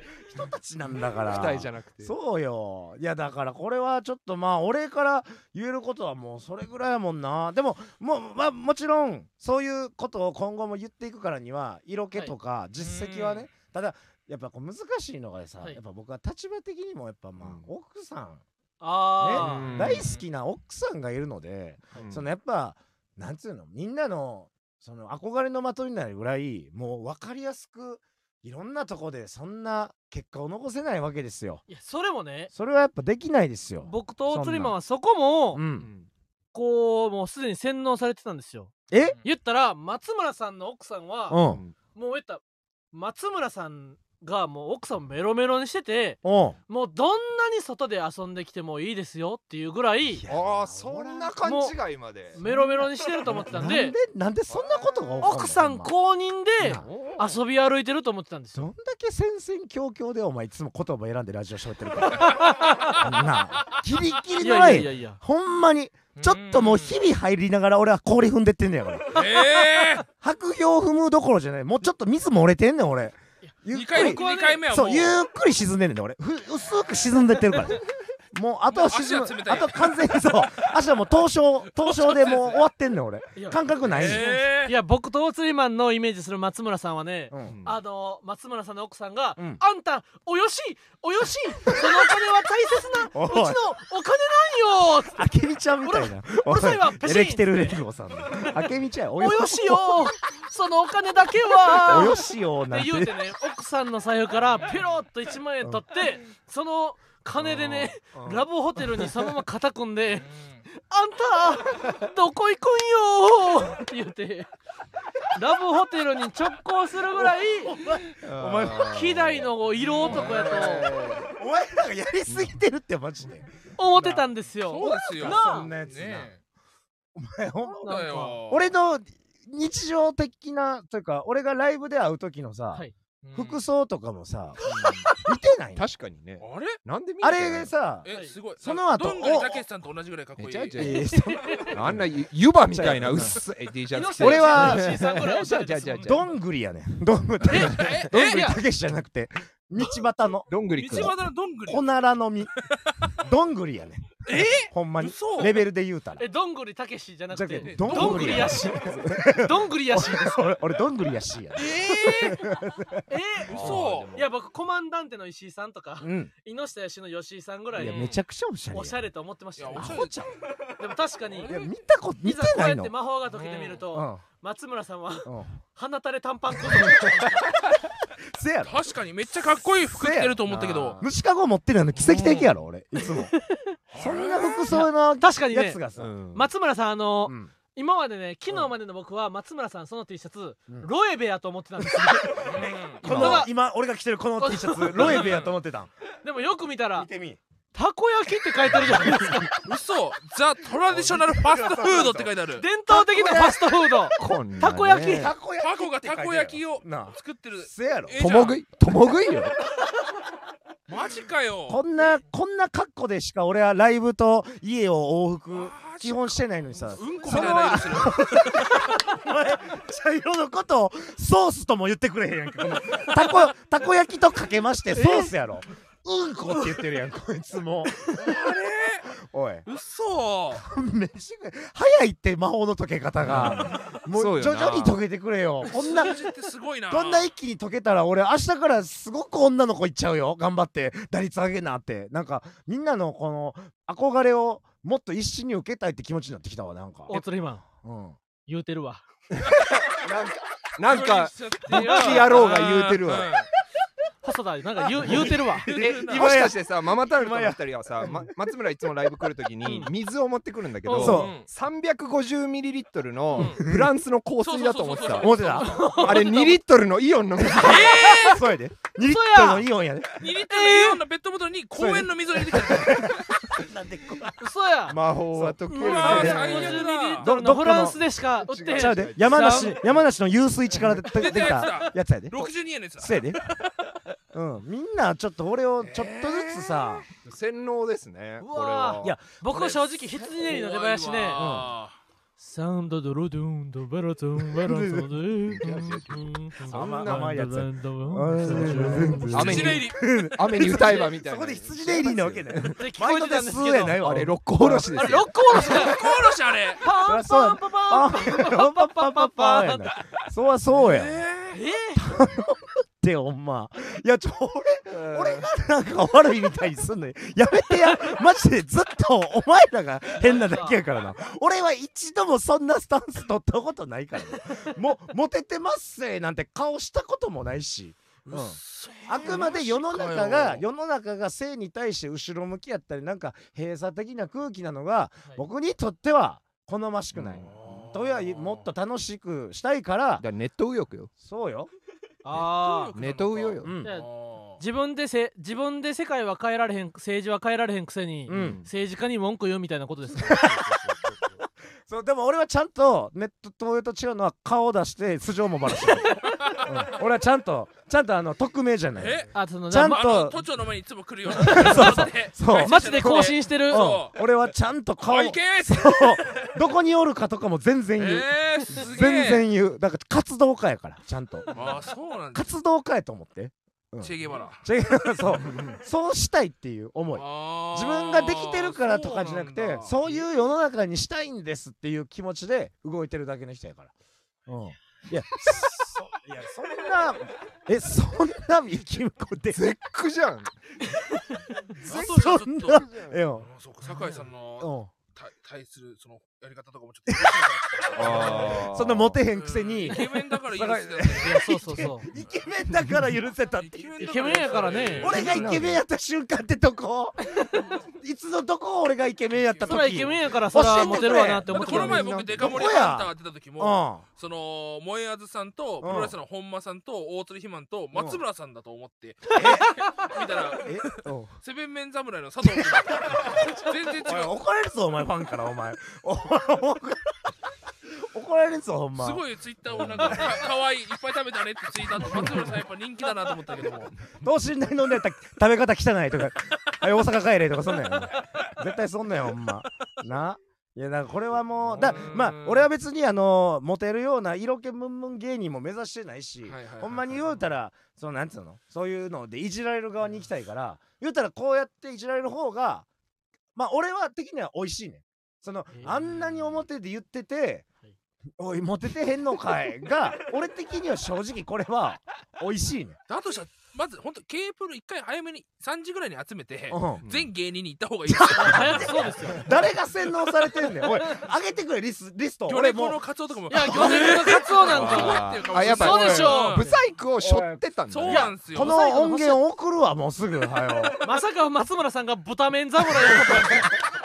人たちなんだから期待じゃなくてそうよいやだからこれはちょっとまあ俺から言えることはもうそれぐらいやもんなでももう、まあ、もちろんそういうことを今後も言っていくからには色気とか実績はね、うんただやっぱこう難しいのがさ、はいやっぱ僕は立場的にもやっぱまあ、う奥さんあうーん大好きな奥さんがいるので、うんそのやっぱなんつうのみんなのその憧れの的になるぐらいもう分かりやすくいろんなとこでそんな結果を残せないわけですよ。いやそれもねそれはやっぱできないですよ。僕と大りマンはそこもう、うんんこうもうすでに洗脳されてたんですよえ言ったら松村さんの奥さんはううんんもう言ったら松村さんがもう奥さんをメロメロにしててうんもうどんなに外で遊んできてもいいですよっていうぐらいああそんな勘違いまでメロメロにしてると思ってたなんんででなんでそんなことが起こる奥さん公認でな遊び歩いてると思ってたんですどよんだけ戦々恐々でお前いつも言葉選んでラジオ喋ってる からなあギリギリいのやラいやいイやンいやほんまにちょっともう日々入りながら俺は氷踏んでってんねやから々ええ白氷踏むどころじゃないもうちょっと水漏れてんねん俺 ゆっ二く回り二回目はもそううゆっくり沈んでんねんで俺ふ薄く沈んでってるからもうあとは沈むもう足は冷たいあと完全にそう足はもう凍傷凍傷でもう終わってんねん俺いや感覚ないねんえいや僕と大釣りマンのイメージする松村さんはね、うんあの松村さんの奥さんが「うんあんたおよしおよしそのお金は大 おい切なうちのお金なんよあけみちゃんみたいな。うるさいわペシンエレキテルレンゴさんの。あけみちゃん、おおよしよそのお金だけは」およしよなっんて言うてて。ね奥さんの財布からペロッと1万円取ってその金でねうんラブホテルにそのまま肩組んでうん「あんたどこ行くんよ!」って言うてラブホテルに直行するぐらいお前希代の色男やとお前らがやりすぎてるってマジで。思ってたんですそようですよなあそんなやつな。ねお前ほんまえそうだよ俺の日常的なというか、俺がライブで会う時のさは、いうん服装とかもさ、見てないの確かにねあれなんで見あえてないれさ、えすごいその後どんぐりたけしさんと同じぐらいかっこいいめちゃめちゃえーあんなゆ湯葉みたいな薄い T シャツ着 て俺は猪瀬さんぐらいおしゃれじゃであすじゃもあじんねゃあどんぐりやねん。どんぐり。えどんえぐりたけしじゃなくて、道端の。どんぐりくん道端のどんぐりおならの実。どんぐりやねん。えほんまに。嘘レベルで言うたら。えどんぐりたけしじゃなくじゃけてどどんぐりやしどんぐりやしです俺俺どんぐりやしやねえーえ嘘いや僕コマンダンテの石井さんとかうん猪下吉の吉井さんぐらいいやめちゃくちゃおしゃれやおしゃれと思ってましたよいやおしゃれアホちゃんでも確かにいや見たことい見ざてこうなやいっのて魔法が解けてみると、うん松村さんは うん鼻垂れ短パン小僧せやろ確かにめっちゃかっこいい服着てると思ったけど虫かご持ってるの奇跡的やろ俺いつもそんな服装の確かにねやつがさうん松村さんあの、うん今までね昨日までの僕は松村さんその T シャツ、うんロエベやと思ってた んですようんこの今俺が着てるこの T シャツロエベやと思ってたんでもよく見たら見てみたこ焼きって書いてるじゃないで すか嘘ザ・トラディショナルファストフードって書いてある伝統的なファストフードこんなねたこ焼きたこ焼きタコがたこ焼きをなあ作ってるせやろえともぐいともぐいよマジかよこんなこんな格好でしか俺はライブと家を往復基本してないのにさうんこみたいな色してるお前茶色のことをソースとも言ってくれへんやん かこのたこたこ焼きとかけましてソースやろうんこって言ってるやんこいつもおい嘘飯食え早いって魔法の溶け方 がそもううよ徐な々に溶けてくれよこんな数字ってすごいなこんな一気に溶けたら俺明日からすごく女の子いっちゃうよ頑張って打率上げなってなんかみんなのこの憧れをもっと一身に受けたいって気持ちになってきたわなんか、大鶴マンうん、言うてるわなんかボケ野郎が言うてるわ細田なんか言う言うてるわえ今もしかしてさママタルトの二人はさ、ま、松村いつもライブ来るときに水を持ってくるんだけどそう350ミリリットルのフランスの香水だと思ってた思って たあれ2リットルのイオンの水そうやで2リットルのイオンやで2リットルのイオンのペットボトルに公園の水を入れてきた嘘や魔法は解けるうわーね最悪だどどどっかのフランスでしか売ってへんちゃうで山違梨う山梨の湧水地 から出て出出たてやきつだたやつやで62円のやつだそうやでうんみんなちょっと俺をちょっとずつさ、洗脳ですねうこれわーはいや僕は正直羊ねりの出囃子怖ねいわサウンドドロドゥンドベロトンベロトンドゥそんな甘いやつン雨に口入り雨に歌えばみたいそなこで羊デイリーなわけね。って聞バイこえトてでたんです吸けえどなあいわ。あれ六甲おろしですれよロックオールスだコーロシあれパンパンパンパンパンパンパンパンパンパンそうはそうやん。っええてほんま。いやちょ俺俺俺がなんか悪いみたいにすんのやめてや。マジでずっとお前らが変なだけやからな。俺は一度もそんなスタンス取ったことないからな。もうモテてますせなんて顔したこともないし。うんあくまで世の中が世の中が性に対して後ろ向きやったりなんか閉鎖的な空気なのがい僕にとっては好ましくない。とはいえもっと楽しくしたいからネット右翼よそうよ。あネット右翼ようんじゃあ自分でせ自分で世界は変えられへん政治は変えられへんくせに、うん政治家に文句言うみたいなことですかそうでも俺はちゃんとネット東映と違うのは顔を出して素性もバラ してる、うん俺はちゃんとちゃんとあの匿名じゃないえあそのちゃんまとあの都庁の前にいつも来るようなそう そうマジで更新してうる、んそ俺はちゃんと顔おいけーってそう どこにおるかとかも全然言う、えーすげえ全然言うだから活動家やからちゃんとああそうなんだ活動家やと思ってうんチェゲバラ違うそう そうしたいっていう思いあー自分ができてるからとかじゃなくてそそういう世の中にしたいんですっていう気持ちで動いてるだけの人やから。うん、いやそいやそんな えそんな生き向こで絶句じゃんうなんだあとちょっとそんなえようんそうか酒井さんのう対対するそのやり方とかもちょっと面白いなっ てん、そんなモテへんくせにイケメンだからいいですよいやそうそうそイケメンだから許せたっていうイケメンやからね俺がイケメンやった瞬間ってとこいつのとこ俺がイケメンやったう時そらイケメンやからそ教えらてくれモテるわなってだっ思ってこてのたの前に僕デカ盛りハンターやってた時うもんその萌えあずさんとプロレスラーの本間さんと大鶴ひまんと松村さんだと思って見たらえうんセブンメン侍の佐藤君だった全然違おいう怒られるぞお前ファンからお前お前怒られるぞほんますごいツイッターをなんかかわいいいっぱい食べたねってツイートあと松村さんやっぱ人気だなと思ったけども等身大のねた食べ方汚いとか 「はい大阪帰れ」とかそんなんやん絶対そんなんやほんまないやだからこれはもうだまあ俺は別にあのモテるような色気ムンムン芸人も目指してないし、はいはいはいはいほんまに言うたらそのなんつうのそういうのでいじられる側に行きたいから言うたらこうやっていじられる方がまあ俺は的には美味しいねんその、えーあんなに表で言っててはい「おいモテてへんのかい」 が俺的には正直これは美味しいねん、だとしたらまず本当 K プロ一回早めに3時ぐらいに集めてうん全芸人に行った方がいいですよ早くそうですよ誰が洗脳されてんねんおい上げてくれリスリスト魚 俺レコものカツオとかもいや魚レコのカツオなんあかーあやっぱそうでしょブサイクを背負ってたんだそうねなんですよこの音源送るわもうすぐはよまさか松村さんが豚麺侍やるとは